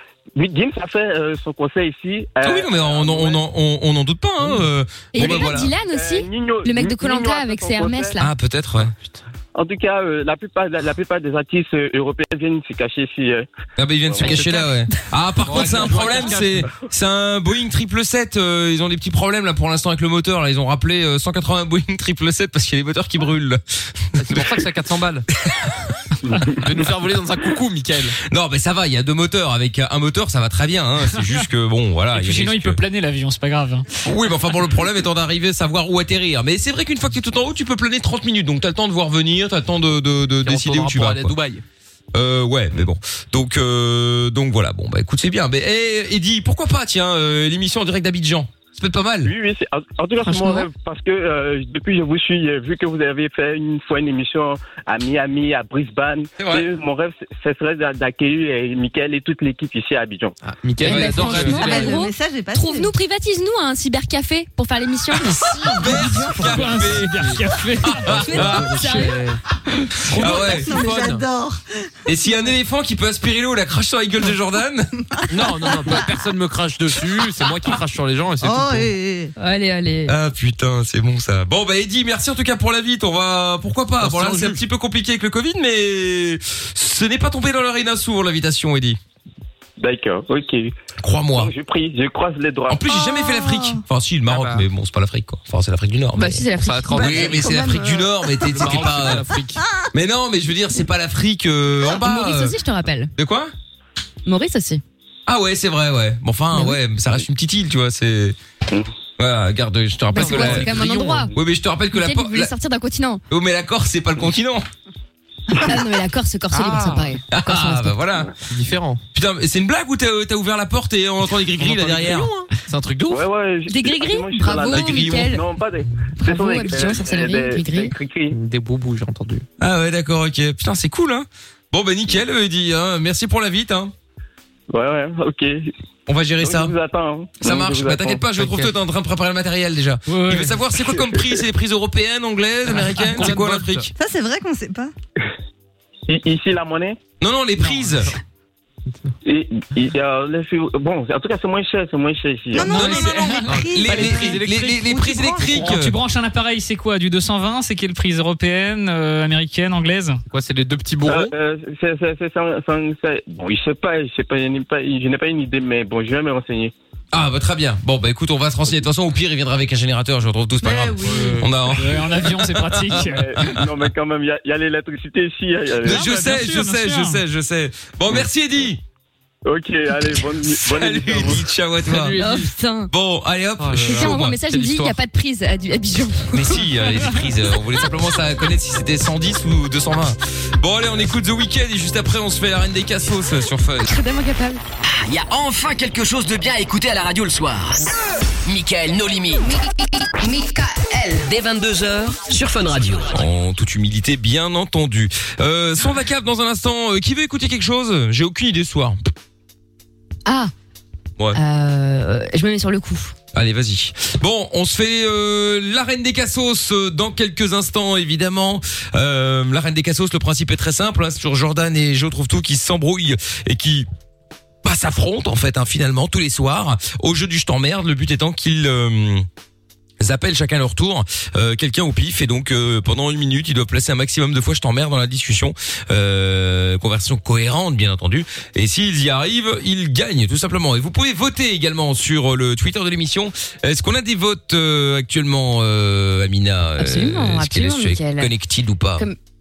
Oui, Gims a fait euh, son concert ici. euh, Ah oui, non mais on n'en on, en- on, on en doute pas. Hein. euh, Et il y bon, avait bah, pas voilà. Dylan aussi Le mec de Nino Colanta a avec son ses Hermès concert. là. Ah peut-être, ouais. En tout cas, euh, la, plupart, la, la plupart des artistes euh, européens viennent se cacher ici. euh. Ah bah ils viennent se Ouais, cacher on se là ouais. Ah par contre c'est un problème c'est c'est un Boeing 777 euh, ils ont des petits problèmes là pour l'instant avec le moteur là ils ont rappelé euh, 180 Boeing 777 parce qu'il y a les moteurs qui brûlent. C'est pour ça que c'est à 400 balles. Tu veux nous faire voler dans un coucou, Michael. Non mais ça va il y a deux moteurs avec un moteur ça va très bien hein. c'est juste que bon voilà. Et puis Ah, il sinon, il risque- peut planer l'avion, c'est pas grave. hein. Oui mais enfin bon le problème étant d'arriver savoir où atterrir mais c'est vrai qu'une fois que tu es tout en haut tu peux planer 30 minutes donc t'as le temps de voir venir t'as le temps de de, de décider où retournera tu pour vas. aller à quoi. Dubaï. Euh, ouais, mais bon. Donc, euh, donc voilà. Bon, bah écoute, c'est bien. Mais eh, Eddy, pourquoi pas Tiens, euh, l'émission en direct d'Abidjan, c'est peut-être pas mal. Oui, oui, c'est- en, en tout cas, c'est mon Franchement. rêve parce que euh, depuis je vous suis, euh, vu que vous avez fait une fois une émission à Miami, à Brisbane, et mon rêve, c'est- ce serait d'a- d'accueillir euh, Mickaël et toute l'équipe ici à Abidjan. Ah, Mickaël, Eh il ben, adore franchement, réaliser les- en gros, message est Ah, bah, passé. Trouve-nous, privatise-nous un cybercafé pour faire l'émission. Ah, bah, Pourquoi un cybercafé Ah ouais. Non, mais fun. j'adore. Et s'il y a un éléphant qui peut aspirer l'eau, la crache sur la gueule de Jordan Non, non, non, personne me crache dessus, c'est moi qui crache sur les gens et c'est Oh, tout. et... Allez, allez. Ah putain, c'est bon ça. Bon bah Eddy, merci en tout cas pour la vite. On va, pourquoi pas On Bon se là tient au c'est un jus. petit peu compliqué avec le Covid, mais ce n'est pas tombé dans l'arena sourd l'invitation, Eddy. D'accord, ok. Crois-moi. Je prie, je croise les doigts. Ah, En plus, j'ai jamais fait l'Afrique. Enfin, si le Ah bah. Maroc, mais bon, c'est pas l'Afrique quoi. Enfin, c'est l'Afrique du Nord. Oh. Bah euh. mais- si, c'est l'Afrique. Ça va être en- Oui, mais c'est l'Afrique du Nord, mais t'es Le t'es Maroc, c'est pas pas. l'Afrique. Mais non, mais je veux dire, c'est pas l'Afrique euh, en bas. Ah, Maurice euh. aussi, je te rappelle. De quoi Maurice aussi. Ah ouais, c'est vrai, ouais. Bon, enfin, ouais, mais ça reste une petite île, tu vois, c'est... Mm. Voilà, regarde, je te rappelle Bah, que c'est quoi, la... c'est quand même un endroit. Oui, mais je te rappelle que la... Michael, il por- voulait la- sortir d'un continent. Oh, mais la Corse, c'est pas le continent Ah non, mais la Corse, Corse libre, ça paraît. Ah, bah voilà Différent. Putain, mais c'est une blague ou t'as euh, t'as ouvert la porte et on entend les gris-gris là derrière C'est un truc de ouf. Ouais, ouais, Des gris-gris Bravo, la grillon. Mickaël. Non, pas des. Bravo, des- Abidjan, Sorcellerie, des- des- gris-gris. des gris-gris. Des boubous, j'ai entendu. Ah ouais, d'accord, ok. Putain, c'est cool, hein Bon, bah nickel, euh, Eddy, hein. merci pour la vite, hein. Ouais, ouais, ok. On va gérer Donc, ça. Je vous attends. hein. Ça Donc, je marche, vous bah attends. t'inquiète pas, je trouve que t'es en train de préparer le matériel déjà. ouais. Il veut savoir c'est quoi comme prix, c'est les prises européennes, anglaises, américaines, c'est quoi l'Afrique Ça, c'est vrai qu'on sait pas. I- Ici, la monnaie Non, non, les prises et, et, euh, les filles- Bon, en tout cas, c'est moins cher, c'est moins cher ici. hein. Non, non, non, non, Ah, les, Pas les prises les, les, les, les prises électriques. Quand tu branches un appareil, c'est quoi Du 220 C'est quelle prise Européenne, euh, américaine, anglaise Quoi, c'est les deux petits bourreaux Euh, euh, c'est- c'est- c'est- c'est- c'est- c'est- Bon, je sais pas, je sais pas, je n'ai pas, je n'ai pas une idée, mais bon, je vais me renseigner. Ah bah très bien. Bon bah écoute, on va se renseigner. De toute façon, au pire, il viendra avec un générateur. Je retrouve tous, pas grave. Euh, On a. Euh, Ouais, En avion, c'est pratique. Euh, non, mais quand même, il y a- il y a, l'électricité ici. hein, il y a- Mais je bah, sais, bien je sûr, sais, bien je sûr. sais, je sais. Bon, merci Eddy. Ok, allez, bonne, bonne Salut, émission à vous. Edith, ciao à toi. Oh putain. Bon, allez Oh hop, Ah, je suis Quelqu'un chaud, envoie moi. un message, il Quelle me dit il n'y a histoire. pas de prise à, du- à Bijon. Mais si, euh, les prises, euh, on voulait simplement ça connaître si c'était 110 ou 220. Bon, allez, on écoute The Weeknd et juste après, on se fait la reine des cassos euh, sur Fun. Je suis tellement capable. Il Ah, y a enfin quelque chose de bien à écouter à la radio le soir. Michael No Limit. Michael. Dès 22h sur Fun Radio. En toute humilité, bien entendu. Euh, son vacave dans un instant. Euh, qui veut écouter quelque chose J'ai aucune idée ce soir. Ah, Ouais. euh, je me mets sur le coup. Allez, vas-y. Bon, on se fait euh, la reine des cassos euh, dans quelques instants, évidemment. Euh, la reine des cassos, le principe est très simple. hein, c'est sur Jordan et Joe trouve tout qui s'embrouillent et qui bah, s'affrontent en fait, hein, finalement, tous les soirs au jeu du je t'emmerde. Le but étant qu'ils euh, appellent chacun leur tour euh, quelqu'un au pif et donc euh, pendant une minute ils doivent placer un maximum de fois je t'emmerde dans la discussion euh, conversion cohérente bien entendu et s'ils y arrivent ils gagnent tout simplement et vous pouvez voter également sur euh, le Twitter de l'émission est-ce qu'on a des votes euh, actuellement euh, Amina Euh, Absolument, est-ce qu'elle est absolument, sur- Mickaël. connected ou pas Comme-